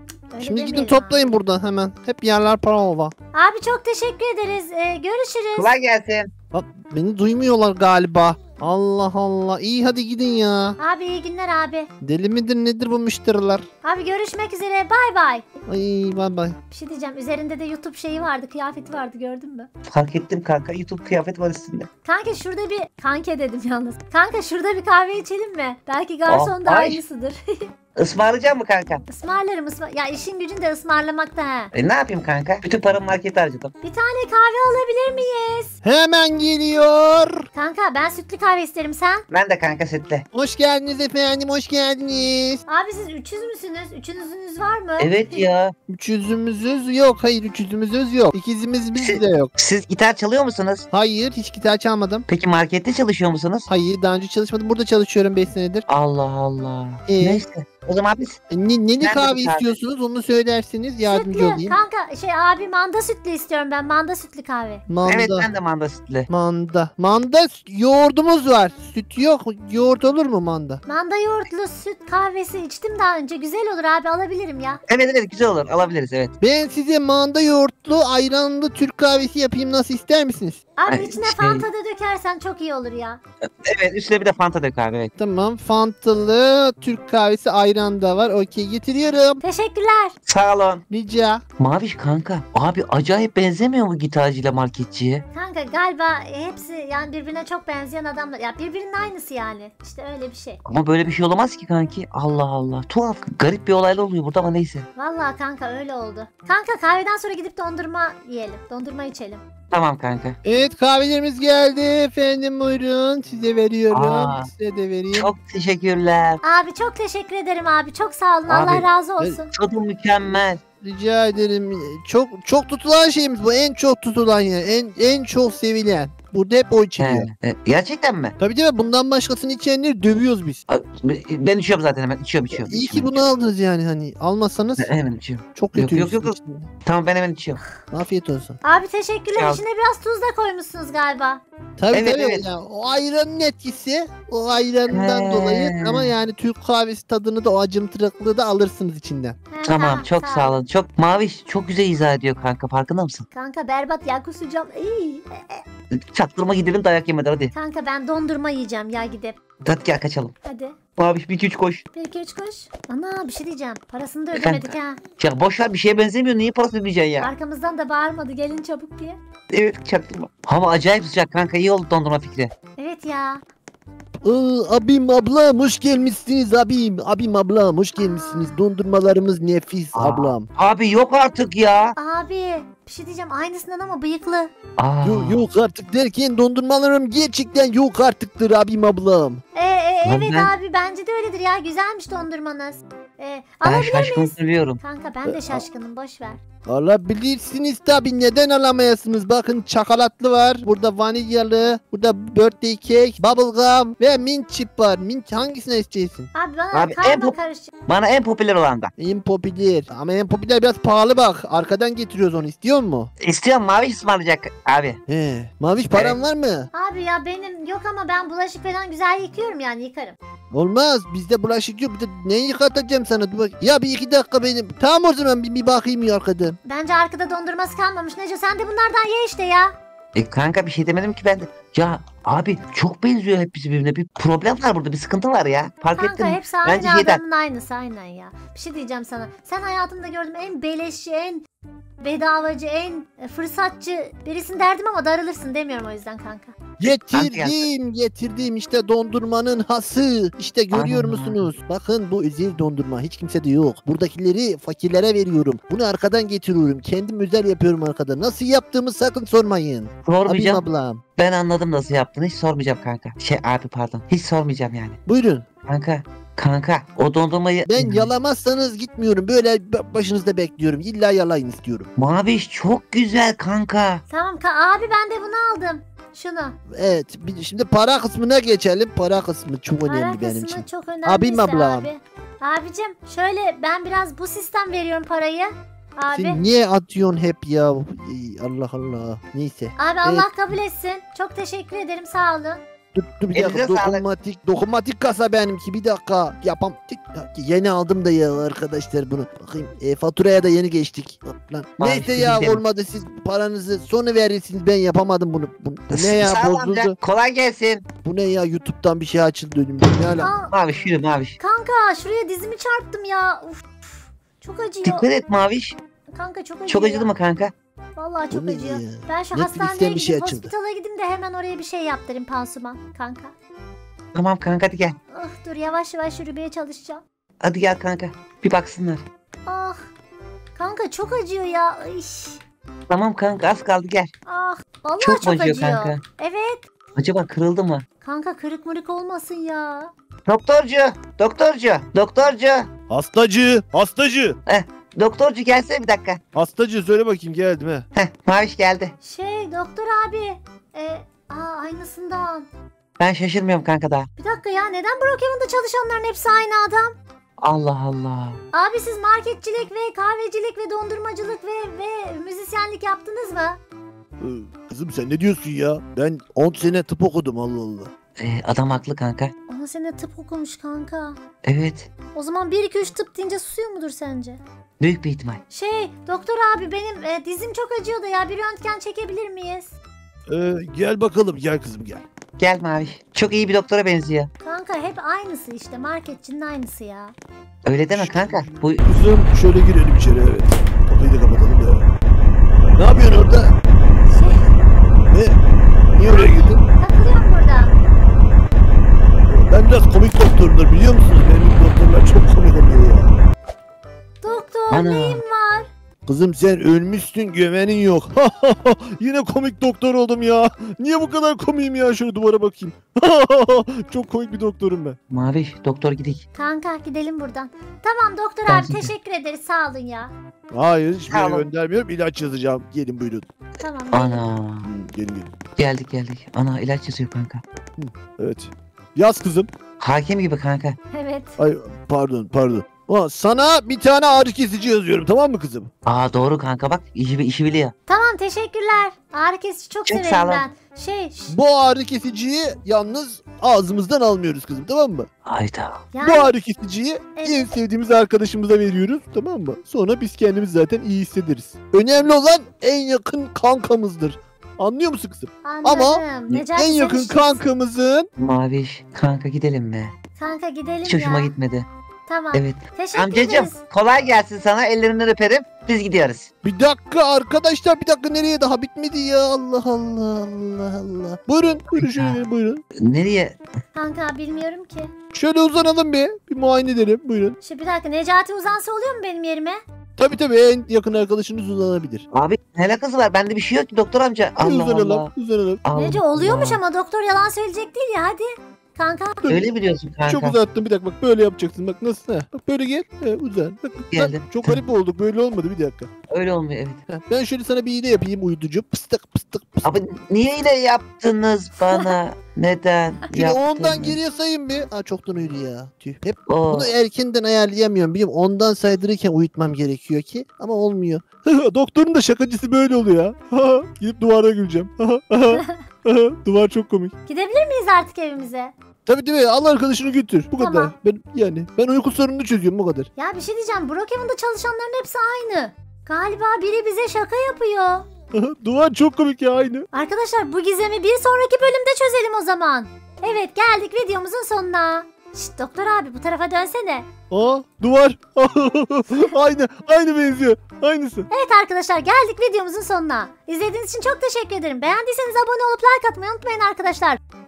öyle Şimdi gidin demeyelim toplayın buradan hemen. Hep yerler para ova. Abi. Abi çok teşekkür ederiz. Ee, görüşürüz. Kolay gelsin. Bak beni duymuyorlar galiba. Allah Allah. İyi hadi gidin ya. Abi iyi günler abi. Deli midir nedir bu müşteriler? Abi görüşmek üzere bay bay. Ay bay bay. Bir şey diyeceğim üzerinde de YouTube şeyi vardı kıyafeti vardı gördün mü? Fark ettim kanka. YouTube kıyafet var üstünde. Kanka şurada bir kanke dedim yalnız. Kanka şurada bir kahve içelim mi? Belki garson da ay. aynısıdır. Ismarlayacak mı kanka? Ismarlarım ısmar. Ya işin gücün de ısmarlamakta ha. E ne yapayım kanka? Bütün paramı markete harcadım. Bir tane kahve alabilir miyiz? Hemen geliyor. Kanka ben sütlü kahve isterim sen. Ben de kanka setle. Hoş geldiniz efendim hoş geldiniz. Abi siz 300 müsünüz? Üçünüzünüz var mı? Evet ya. Üç yüzümüzüz yok. Hayır üç yüzümüzüz yok. İkizimiz bizde yok. Siz gitar çalıyor musunuz? Hayır hiç gitar çalmadım. Peki markette çalışıyor musunuz? Hayır daha önce çalışmadım. Burada çalışıyorum 5 senedir. Allah Allah. Ee? Neyse. O zaman biz E, Ne, neli Nerede kahve istiyorsunuz onu söylerseniz yardımcı sütlü. olayım. Kanka şey abi manda sütlü istiyorum ben. Manda sütlü kahve. Manda. Evet ben de manda sütlü. Manda. Manda yoğurdumuz var. Süt yok. Yoğurt olur mu manda? Manda yoğurtlu süt kahvesi içtim daha önce. Güzel olur abi alabilirim ya. Evet evet güzel olur. Alabiliriz evet. Ben size manda yoğurtlu ayranlı Türk kahvesi yapayım nasıl ister misiniz? Abi Ay, içine şey- fanta da dökersen çok iyi olur ya. Evet üstüne bir de fanta dök abi. Evet. Tamam. Fantalı Türk kahvesi ayran da var. Okey getiriyorum. Teşekkürler. Sağ olun. Rica. Maviş kanka. Abi acayip benzemiyor mu gitarcıyla marketçiye? Kanka galiba hepsi yani birbirine çok benzeyen adamlar. Ya birbirinin aynısı yani. İşte öyle bir şey. Ama böyle bir şey olamaz ki kanki. Allah Allah. Tuhaf. Garip bir olaylar oluyor burada ama neyse. Vallahi kanka öyle oldu. Kanka kahveden sonra gidip dondurma yiyelim. Dondurma içelim. Tamam kanka. Evet kahvelerimiz geldi. Efendim buyurun. Size veriyorum. Aa. Size de vereyim. Çok teşekkürler. Abi çok teşekkür ederim abi. Çok sağ olun. Abi, Allah razı olsun. Tadı mükemmel. Rica ederim. Çok çok tutulan şeyimiz bu. En çok tutulan ya. En en çok sevilen. Burada hep o içiliyor. He, e, gerçekten mi? Tabii değil mi? Bundan başkasını içenleri dövüyoruz biz. A- Ben içiyorum zaten hemen. İçiyorum içiyorum. İyi ki içiyorum, bunu aldınız yani hani. Almazsanız içiyorum. Hemen içiyorum. çok Yok, kötü. yok, yok, yok. Tamam ben hemen içiyorum. Afiyet olsun. Abi teşekkürler. Ya- İçine biraz tuz da koymuşsunuz galiba. Tabii Evet, tabii. evet. Ya, o ayranın etkisi o ayrandan He. dolayı ama yani Türk kahvesi tadını da o acımtırıklığı da alırsınız içinden. Ha, Tamam çok sağ olun. Çok maviş çok güzel izah ediyor kanka farkında mısın? Kanka berbat ya kusacağım. İyi. Çaktırma gidelim dayak yemeden hadi. Kanka ben dondurma yiyeceğim ya gidip. Hadi gel kaçalım. Hadi. Maviş bir iki üç koş. 1 2 3 koş. Ana bir şey diyeceğim. Parasını da Efendim? ödemedik ha. Ya boş ver bir şeye benzemiyor. Niye parası ödeyeceksin ya? Arkamızdan da bağırmadı gelin çabuk diye. Evet çaktırma. Hava acayip sıcak kanka. iyi oldu dondurma fikri. Evet ya. Aa, abim ablam hoş gelmişsiniz abim. Abim ablam hoş gelmişsiniz. Dondurmalarımız nefis Aa. ablam. Abi yok artık ya. Abi bir şey diyeceğim aynısından ama bıyıklı. Aa. Yok, yok artık derken dondurmalarım gerçekten yok artıktır abim ablam. Ee, e, Lan evet ben- abi bence de öyledir ya güzelmiş dondurmanız. Ee, Ben alabilir şaşkın miyiz? seviyorum. Kanka ben de şaşkınım boş ver. Alabilirsiniz tabi neden alamayasınız bakın çikolatlı var burada vanilyalı burada birthday cake bubblegum ve mint chip var mint hangisini istiyorsun? Abi bana Abi, en karma karışık. Bana en popüler olan da. En popüler ama en popüler biraz pahalı bak arkadan getiriyoruz onu istiyor mu? İstiyorum mavi ısmarlayacak abi. He maviş paran var mı? Abi ya benim yok ama ben bulaşık falan güzel yıkıyorum yani yıkarım. Olmaz bizde bulaşık yok bir de ne yıkatacağım sana dur bak. Ya bir iki dakika benim tamam o zaman bir, bir bakayım ya arkadan. Bence arkada dondurması kalmamış. Neco sen de bunlardan ye işte ya. E kanka bir şey demedim ki ben de. Ya abi çok benziyor hepsi birbirine. Bir problem var burada bir sıkıntı var ya. Fark ettin Kanka mi? hepsi aynı Bence adamın aynısı aynen ya. Bir şey diyeceğim sana. Sen hayatımda gördüğüm en beleşçi, en bedavacı, en fırsatçı birisin derdim ama darılırsın demiyorum o yüzden kanka. Getirdim getirdim işte dondurmanın hası. İşte görüyor Ana. musunuz? Bakın bu özel dondurma hiç kimsede yok. Buradakileri fakirlere veriyorum. Bunu arkadan getiriyorum. Kendim özel yapıyorum arkada. Nasıl yaptığımı sakın sormayın. Abim Sormayacağım. ablam. Ben anladım nasıl yaptığını. Hiç sormayacağım kanka. Şey abi pardon. Hiç sormayacağım yani. Buyurun. Kanka. Kanka o dondurmayı... Ben yalamazsanız gitmiyorum. Böyle ba- başınızda bekliyorum. İlla yalayın istiyorum. Maviş çok güzel kanka. Tamam ka abi ben de bunu aldım. Şunu. Evet. Şimdi para kısmına geçelim. Para kısmı çok Para önemli benim kısmı için. çok önemli. Abim ablam. Abi. Abicim şöyle ben biraz bu sistem veriyorum parayı. Abi. Sen niye atıyorsun hep ya? Allah Allah. Neyse. Abi Allah kabul etsin. Çok teşekkür ederim sağ olun. Dur, dur bir dakika. Elinize sağlık. Dokunmatik, dokunmatik kasa benimki. Bir dakika. Yapam. Tik, tak. Yeni aldım da ya arkadaşlar bunu. Bakayım. E, faturaya da yeni geçtik. Lan. Neyse ya gidelim. olmadı siz paranızı sonra verirsiniz ben yapamadım bunu. Bu, bu ne ya Sağ ol bozuldu. Kolay gelsin. Bu ne ya YouTube'dan bir şey açıldı önümde. Ne ala? Aa, Maviş yürü Maviş. kanka şuraya dizimi çarptım ya. Uf. Çok acıyor. Dikkat et Maviş. Kanka çok acıyor. Çok acıdı mı kanka? Vallahi çok Bu ne acıyor. ya? Ben şu Netflix'ten hastaneye bir şey gidip açıldı. hospitala gideyim de hemen oraya bir şey yaptırayım pansuman kanka. Tamam kanka hadi gel. Ah dur yavaş yavaş yürümeye çalışacağım. Hadi gel kanka. Bir baksınlar. Ah. Kanka çok acıyor ya. Iş. Tamam kanka az kaldı gel. Ah. Vallahi Çok çok, mu acıyor acıyor. kanka? Evet. Acaba kırıldı mı? Kanka kırık mırık olmasın ya. Doktorcu, doktorcu, doktorcu. Hastacı, hastacı. Doktorcu gelsene bir dakika. Hastacı söyle bakayım geldim he. Heh, Maviş geldi. Şey doktor abi. E, aa aynısından. Ben şaşırmıyorum kanka daha. Bir dakika ya neden Brookhaven'da çalışanların hepsi aynı adam? Allah Allah. Abi siz marketçilik ve kahvecilik ve dondurmacılık ve ve müzisyenlik yaptınız mı? Ee, Kızım sen ne diyorsun ya? Ben 10 sene tıp okudum Allah Allah. Ee, adam haklı kanka. Ama sen de tıp okumuş kanka. Evet. O zaman 1 2 3 tıp deyince susuyor mudur sence? Büyük bir ihtimal. Şey doktor abi benim e, dizim çok acıyor da ya bir röntgen çekebilir miyiz? Ee, gel bakalım gel kızım gel. Gel Maviş. Çok iyi bir doktora benziyor. Kanka hep aynısı işte marketçinin aynısı ya. Öyle deme kanka. Bu Kızım şöyle girelim içeri evet. Kapıyı da kapatalım ya. Kızım sen ölmüşsün güvenin yok. Yine komik doktor oldum ya. Niye bu kadar komiyim ya? Şöyle duvara bakayım. çok komik bir doktorum ben. Maviş doktor gidik. Kanka gidelim buradan. Tamam doktor abi de. teşekkür ederiz sağ olun ya. Hayır hiçbir yere Tamam. göndermiyorum. İlaç yazacağım. Gelin buyurun. Tamam. Ana. Hmm, gelin gelin. Geldik geldik. Ana ilaç yazıyor kanka. Evet. Yaz kızım. Hakim gibi kanka. Evet. Ay pardon pardon. Sana bir tane ağrı kesici yazıyorum tamam mı kızım? Aa doğru kanka bak işi, işi biliyor. Tamam teşekkürler. Ağrı kesici çok, Çok severim sağ olun. ben. Şey Bu ağrı kesiciyi yalnız ağzımızdan almıyoruz kızım tamam mı? Hayda. yani Bu ağrı kesiciyi Evet. en sevdiğimiz arkadaşımıza veriyoruz tamam mı? Sonra biz kendimiz zaten iyi hissederiz. Önemli olan en yakın kankamızdır. Anlıyor musun kızım? anladım. Necati en yakın kankamızın Maviş kanka gidelim mi? Kanka gidelim Hiç hoşuma ya. gitmedi. Tamam. Evet. Teşekkür Amcacım ederiz. kolay gelsin sana ellerinden öperim. Biz gidiyoruz. bir dakika arkadaşlar bir dakika nereye daha bitmedi ya Allah Allah Allah Allah. Buyurun buyurun şöyle buyurun. Nereye? Kanka bilmiyorum ki. Şöyle uzanalım bir. Bir muayene edelim buyurun. Şu bir dakika Necati uzansa oluyor mu benim yerime? Tabi tabi en yakın arkadaşınız uzanabilir. Abi ne alakası var? Bende bir şey yok ki doktor amca. Allah uzanalım Allah. uzanalım. Allah Nece oluyormuş ama doktor yalan söyleyecek değil ya hadi. Kanka Öyle biliyorsun kanka. Çok uzattım bir dakika bak böyle yapacaksın bak nasıl ha. Bak böyle gel he, uzan. Bak, bak, Geldim. çok garip olduk böyle olmadı bir dakika. Öyle olmuyor evet. Ha, Ben şöyle sana bir iğne yapayım uyducu pıstık pıstık pıstık. Abi niye yine yaptınız bana? Neden Şöyle yaptınız? ondan geriye sayayım bir. Aa çoktan uyudu ya. Tüh. Hep Oo, bunu erkenden ayarlayamıyorum. Biliyorum ondan saydırırken uyutmam gerekiyor ki. Ama olmuyor. Doktorun da şakacısı böyle oluyor ya. Gidip duvara güleceğim. Duvar çok komik. gidebilir miyiz artık evimize? Tabii tabii al arkadaşını götür. Bu kadar. Tamam. Ben yani ben uyku sorununu çözüyorum bu kadar. Ya bir şey diyeceğim. Brookhaven'da çalışanların hepsi aynı. Galiba biri bize şaka yapıyor. Duvar çok komik ya aynı. Arkadaşlar bu gizemi bir sonraki bölümde çözelim o zaman. Evet geldik videomuzun sonuna. Şşt doktor abi bu tarafa dönsene. Aa duvar. aynı aynı benziyor. Aynısı. Evet arkadaşlar geldik videomuzun sonuna. İzlediğiniz için çok teşekkür ederim. Beğendiyseniz abone olup like atmayı unutmayın arkadaşlar.